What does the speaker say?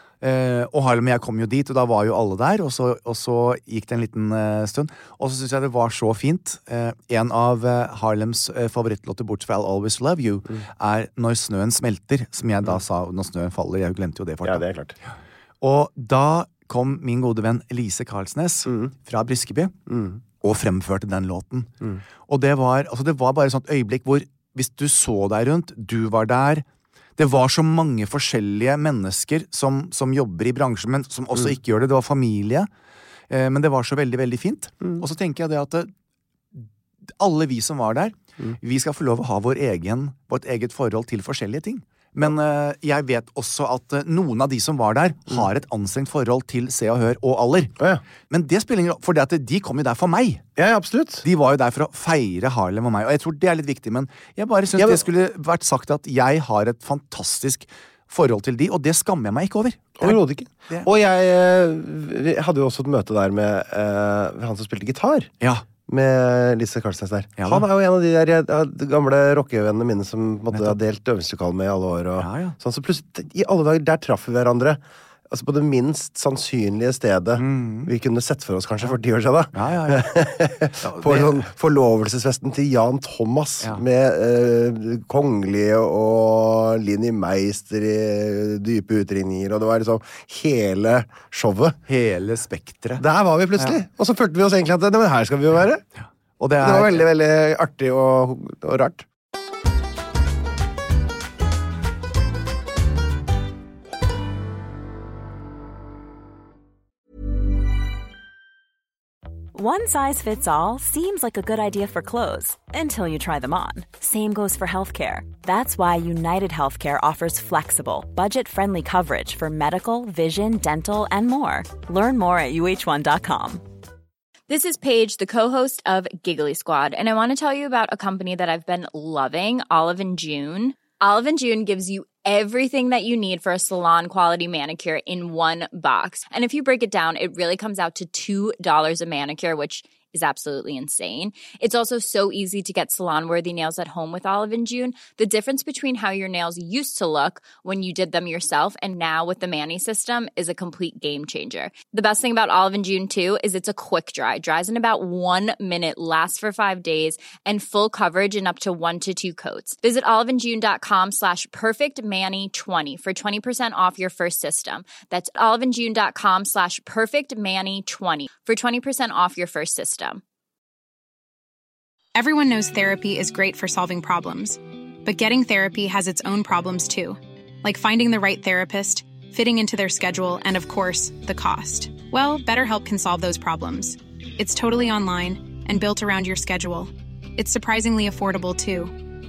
Eh, og Harlem og jeg kom jo dit, og da var jo alle der. Og så, og så gikk det en liten eh, stund. Og så syns jeg det var så fint. Eh, en av eh, Harlems eh, favorittlåter, bort fra I'll Always Love You, Mm. er Når snøen smelter, som jeg da sa når snøen faller. Jeg glemte jo det. Ja, Fortsatt. det er klart. Og da kom min gode venn Lise Karlsnes Mm. fra Briskeby og fremførte den låten. Mm. Og det var, altså det var bare et sånt øyeblikk hvor hvis du så deg rundt, du var der Det var så mange forskjellige mennesker som, som jobber i bransjen, men som Mm. også ikke gjør det. Det var familie. Eh, men det var så veldig, veldig fint. Mm. Og så tenker jeg det at eh, alle vi som var der, Mm. vi skal få lov å ha vår egen, vårt eget forhold til forskjellige ting. Men eh, jeg vet også at eh, noen av de som var der, har et anstrengt forhold til Se og Hør og Aller. Mm. Å, ja. Men det spiller ingen rolle, for det at de kom jo der for meg. Ja, ja, absolutt. De var jo der for å feire Harlem og meg, og jeg tror det er litt viktig, men jeg bare syns Ja, men- det skulle vært sagt at jeg har et fantastisk forhold til de, og det skammer jeg meg ikke over. Det er- Overhodet ikke. Det- Og jeg eh, vi hadde jo også et møte der med eh, han som spilte gitar. Ja. med Lise Karlsnes der. Ja da. han er jo en av de der jeg, de gamle rockevennene mine som på en måte, Nettopp. har delt øvingslokal med i alle år. Og, Ja, ja. Sånn, så plutselig, i alle dager, der traff vi hverandre. Altså På det minst sannsynlige stedet vi kunne sett for oss kanskje for ti år siden. Da. Mm. Ja, ja, ja. På sånn forlovelsesfesten til Jan Thomas Ja. med eh, kongelige og Linni Meister i eh, dype utringninger, og det var liksom hele showet. Hele spekteret. Der var vi plutselig. Og så følte vi oss egentlig at nei, men her skal vi jo være. Og det Det var er veldig veldig artig og, og rart. One size fits all seems like a good idea for clothes until you try them on. Same goes for healthcare. That's why United Healthcare offers flexible, budget friendly coverage for medical, vision, dental, and more. Learn more at uh1.com. This is Paige, the co-host of Giggly Squad, and I want to tell you about a company that I've been loving, Olive and June. Olive and June gives you everything that you need for a salon quality manicure in one box. And if you break it down, it really comes out to $2 a manicure, which is absolutely insane. It's also so easy to get salon-worthy nails at home with Olive and June. The difference between how your nails used to look when you did them yourself and now with the Manny system is a complete game changer. The best thing about Olive and June too is it's a quick dry. It dries in about 1 minute, lasts for 5 days and full coverage in up to 1 to 2 coats. Visit oliveandjune.com slash perfectmanny20 for 20% off your first system. That's oliveandjune.com slash perfectmanny20 for 20% off your first system. Everyone knows therapy is great for solving problems, but getting therapy has its own problems too, like finding the right therapist, fitting into their schedule, and of course, the cost. Well, BetterHelp can solve those problems. It's totally online and built around your schedule. It's surprisingly affordable too.